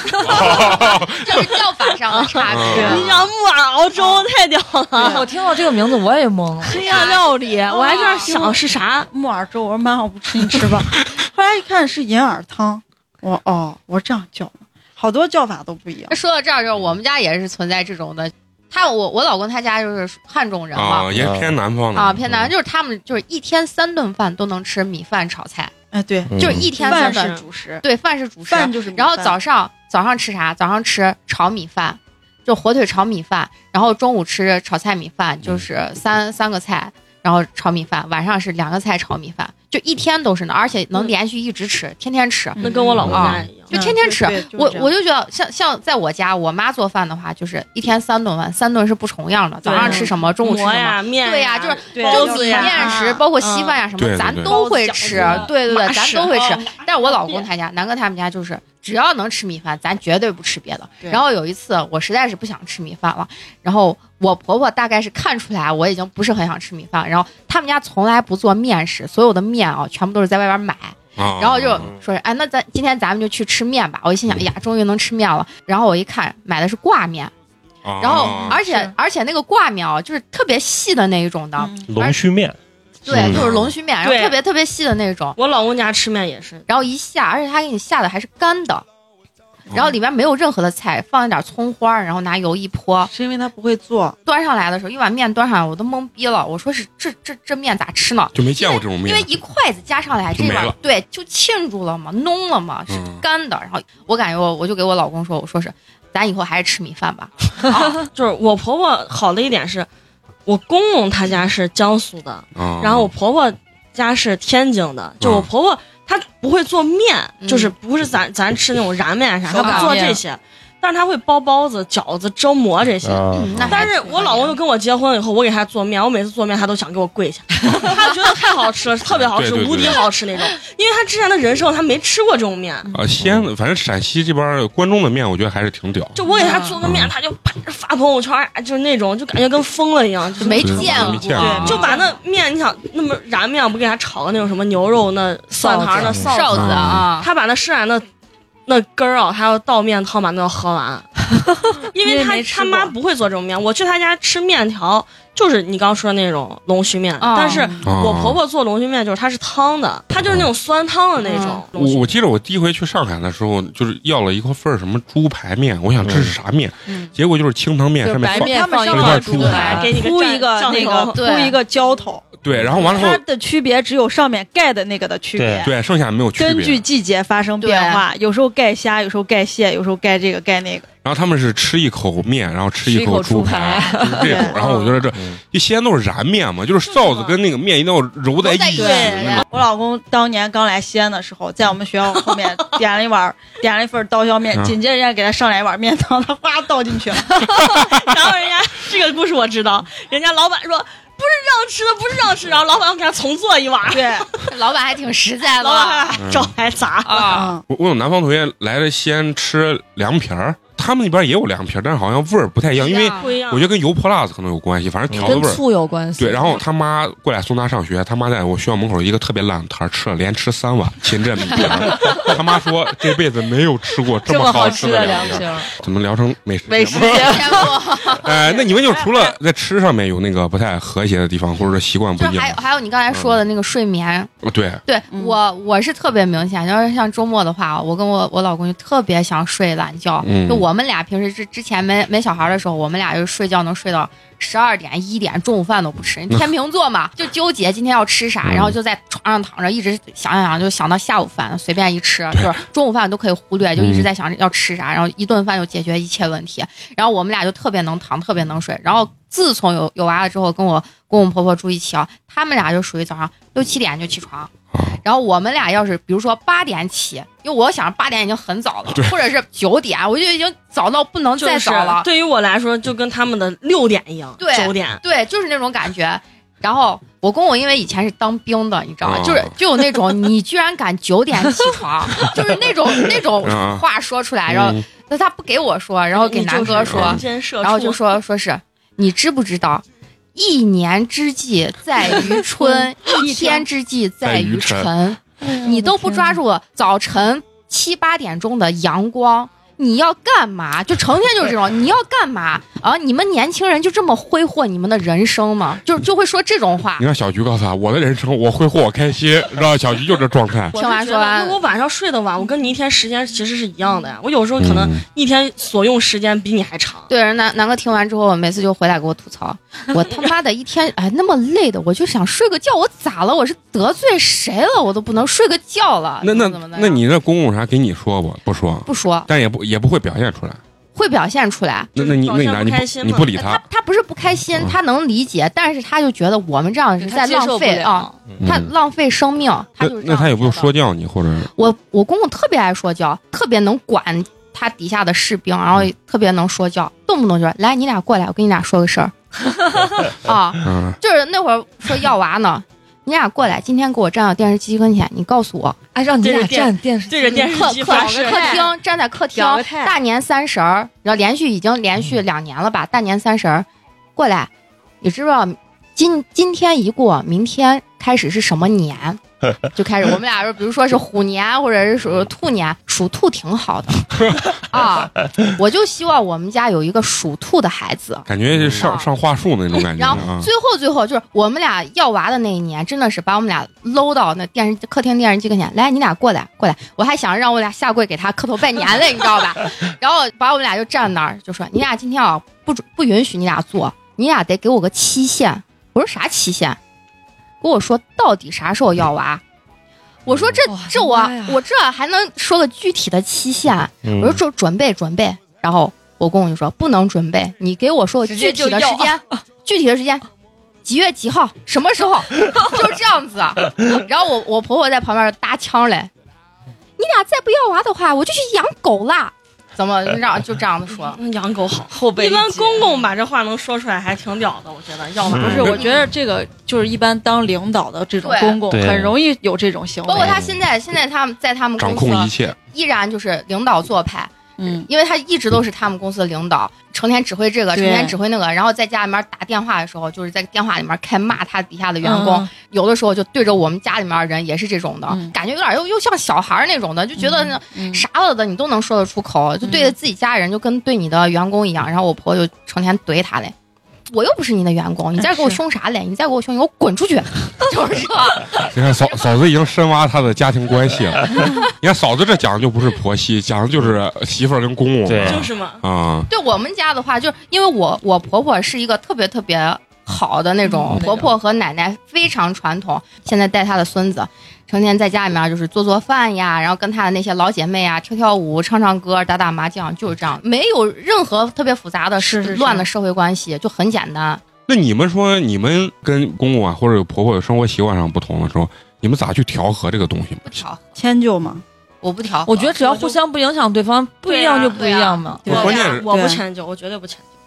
这是叫法上的差别。啊你想木耳熬粥太屌 了，我听到这个名字我也懵了。哦黑暗料理，我还在那想是啥。木耳粥，我说妈我不吃，你吃吧， 后来一看是银耳汤，我哦，我说这样叫吗好多叫法都不一样那，说到这儿，就是我们家也是存在这种的。他我我老公他家就是汉中人啊，嘛，也偏南方的啊偏南，就是他们就是一天三顿饭都能吃米饭炒菜，哎对，嗯就是一天三饭顿是主食，对饭是主食，饭就是米啊然后饭早上早上吃啥？早上吃炒米饭，就火腿炒米饭，然后中午吃炒菜米饭，就是嗯三三个菜，然后炒米饭，晚上是两个菜炒米饭，就一天都是呢，而且能连续一直吃，天天吃。那跟我老公家一样。就天天吃嗯嗯对对我就是这样我就觉得像像在我家，我妈做饭的话，就是一天三顿饭，三顿是不重样的，早上吃什么，中午吃馍什么。呀、面对呀就是啊对包包子子呀、呀啊面食，包括稀嗯饭呀什对么，对咱对都会吃包子饺子。对对对，咱哦都会吃。嗯但是我老公他家，南哥他们家就是，只要能吃米饭，咱绝对不吃别的。对然后有一次，我实在是不想吃米饭了，然后我婆婆大概是看出来我已经不是很想吃米饭，然后他们家从来不做面食，所有的面啊全部都是在外边买，啊，然后就说是哎，那咱今天咱们就去吃面吧。我一心想，哎呀，终于能吃面了。然后我一看买的是挂面，啊，然后而且是而且那个挂面啊，就是特别细的那一种的，嗯龙须面，对，嗯就是龙须面，然后对特别特别细的那种。我老公家吃面也是，哦然后一下，而且他给你下的还是干的，然后里面没有任何的菜，放一点葱花儿，然后拿油一泼，是因为他不会做，端上来的时候，一碗面端上来，我都懵逼了，我说是这这这面咋吃呢？就没见过这种因面为，一筷子夹上来，就这没碗了对就浸住了嘛，弄了嘛，是嗯干的。然后我感觉我我就给我老公说，我说是，咱以后还是吃米饭吧。就是我婆婆好的一点是，我公公他家是江苏的，哦啊然后我婆婆家是天津的，就我婆婆她不会做面，嗯就是不是咱咱吃那种燃面啊啥，手她擀不做面这些，但是她会包包子、饺子、蒸馍这些。啊嗯，那但是我老公就跟我结婚以后，我给他做面，我每次做面他都想给我跪下， 他觉得太好吃了，特别好 吃，对对对无敌好吃那种。因为他之前的人生他没吃过这种面，啊，西安的，反正陕西这边儿关中的面，我觉得还是挺屌。就我给他做个面，他就啪发朋友圈，啊就是那种，就感觉跟疯了一样，就没对见没见过过，就把那面，你想那么燃面不给他炒个那种什么牛肉那蒜苔儿那臊哨子，子啊，他把那剩下的那根儿啊，还有倒面汤把那个喝完，因因为为他没吃他过妈不会做这种面。我去他家吃面条，就是你刚说的那种龙须面，哦但是嗯啊我婆婆做龙须面就是它是汤的，它就是那种酸汤的那种嗯龙我须。我记得我第一回去上海的时候，就是要了一块份儿什么猪排面，我想这是啥面，嗯结果就是清汤面就是上面白放面放一上块面猪放排，给你个铺蘸一个酱那油个铺对一个浇头，对，然后完了它后的区别只有上面盖的那个的区别。对剩下没有区根据别。季节发生变化，啊有时候盖虾，有时候盖蟹，有时候盖这个盖那个。嗯然后他们是吃一口面，然后吃吃一口猪猪排，就是这种。然后我觉得这嗯这西安都是燃面嘛，就是臊子跟那个面一定要揉在一起揉在一起那种。我老公当年刚来西安的时候，在我们学校后面点了一碗， 点了一份刀削面嗯，紧接着人家给他上来一碗面汤，他哗倒进去了。 然后人家这个故事我知道，人家老板说不是这样吃的，不是这样吃的，然后老板又给他重做一碗，对，老板还挺实在老板 的嗯还招牌砸。啊。嗯，我我有南方同学来了西安吃凉皮儿，他们那边也有凉皮儿，但是好像味儿不太一样，哎因为不一样，我觉得跟油泼辣子可能有关系，反正调的跟味儿。醋有关系。对，然后他妈过来送他上学，他妈在我学校门口一个特别烂的摊儿吃了，连吃三碗秦镇米饼儿。他妈说这辈子没有吃过这么么好吃吃的凉凉儿皮。儿，怎么聊成美食？美食。节目见过，哎，那你们就除了在吃上面有那个不太和谐的地方，或者说习惯不就一是还有样，还有你刚才说的那个睡眠，呃对，对嗯我我是特别明显，要是像周末的话，我跟我我老公就特别想睡懒觉。嗯就我们俩平时之之前没没小孩的时候，我们俩就睡觉能睡到十二点一点，中午饭都不 吃。天秤座嘛，就纠结今天要吃啥，嗯然后就在床上躺着，一直想想想，就想到下午饭随便一吃，就是中午饭都可以忽略，就嗯一直在想着要吃啥，然后一顿饭就解决一切问题。然后我们俩就特别能躺，特别能睡。然后自从有有娃了之后，跟我公公婆婆住一起啊，他们俩就属于早上六七点就起床，然后我们俩要是比如说八点起，因为我想八点已经很早了对，或者是九点，我就已经早到不能就再是早了。对于我来说，就跟他们的六点一样，对九点。对就是那种感觉。然后我公公因为以前是当兵的，你知道吗？哦就是就有那种你居然敢九点起 床，就是那种那种嗯话说出来，然后嗯那他不给我说，然后给南哥说，嗯监社畜然后就说说是你知不知道，一年之计在 于春，一天之计在于晨。哎你都不抓住早晨七八点钟的阳光，你要干嘛？就成天就是这种，你要干嘛啊？你们年轻人就这么挥霍你们的人生吗？就就会说这种话你。让小菊告诉他，我的人生我挥霍我开心，然后小菊就这状态。我听完是说觉得完如果晚上睡得晚，我跟你一天时间其实是一样的呀。我有时候可能嗯一天所用时间比你还长。对，然后南南哥听完之后，每次就回来给我吐槽，我他妈的一天哎那么累的，我就想睡个觉，我咋了？我是得罪谁了？我都不能睡个觉了。那那啊怎么的呀那你那公公啥给你说不？不说，不说但也不也不会表现出来。会表现出来。那那你表那你现咋不你开心不你嘛不理他他不是不开心嗯，他能理解，但是他就觉得我们这样是在他接浪受不费了啊，，他嗯浪费生命。他那就是这那样他有没有觉得说教你或者我我公公特别爱说教，特别能管他底下的士嗯兵，然后也特别能说教，动不动就说来你俩过来，我跟你俩说个 事儿啊。嗯就是那会儿说要娃呢，你俩过来，今天给我站到电视机跟前，你告诉我，哎，让你对俩着电站电视对着电视客机客发誓，客厅站在客厅，表个态大年三十儿，然后连续已经连续两年了吧，大年三十儿过来，你知不知道今今天一过，明天开始是什么年？就开始我们俩说，比如说是虎年或者是属兔年，属兔挺好的啊，我就希望我们家有一个属兔的孩子。感觉是上啊上话术那种感觉然啊后。最后最后就是我们俩要娃的那一年，真的是把我们俩搂到那电视客厅电视机跟前，来你俩过来过来，我还想让我俩下跪给他磕头拜年嘞，你知道吧？然后把我们俩就站那儿就说你俩今天啊不准不允许你俩做，你俩得给我个期限。我说啥期限？跟我说到底啥时候要娃？我说这哇这我妈呀我这还能说个具体的期限？嗯我说准准备准备，然后我公公就说不能准备，你给我说个直具接体就的要时间，具体的时间。几月几号？什么时 候？就是这样子。然后我我婆婆在旁边搭腔嘞，你俩再不要娃的话，我就去养狗啦。怎么让就这样子说？嗯养狗好。后背一嗯般理解公公把这话能说出来，还挺屌的，我觉得。要不不是，嗯我觉得这个就是一般当领导的这种对公公对很容易有这种行为包括，她现在现在他们在他们掌控公一司啊切，依然就是领导做派，嗯，因为她一直都是他们公司的领导，成天指挥这个，成对天指挥那个，然后在家里面打电话的时候，就是在电话里面开骂他底下的员工，嗯有的时候就对着我们家里面的人也是这种的，嗯感觉有点又又像小孩儿那种的，就觉得那嗯啥了的你都能说得出口，就对着自己家人就跟对你的员工一嗯样。然后我婆就成天怼他嘞，我又不是你的员工，你再给我是凶啥嘞？你再给我凶，你给我滚出去！ 就是这，你看嫂嫂子已经深挖她的家庭关系 了。你看嫂子这讲的就不是婆媳，讲的就是媳妇儿跟公公。对就是嘛，啊，对我们家的话，就是因为我我婆婆是一个特别特别好的那种嗯婆婆和奶奶，非常传统。现在带她的孙子，成天在家里面就是做做饭呀，然后跟她的那些老姐妹啊跳跳舞、唱唱歌、打打麻将，就是这样，没有任何特别复杂的嗯是是是乱的社会关系，就很简单。那你们说你们跟公公啊或者婆婆的生活习惯上不同的时候，你们咋去调和这个东西？不调和，迁就嘛，我不调和。我觉得只要互相不影响对方，不一样就不一样嘛。对啊关键是我不对迁就，我绝对不迁就。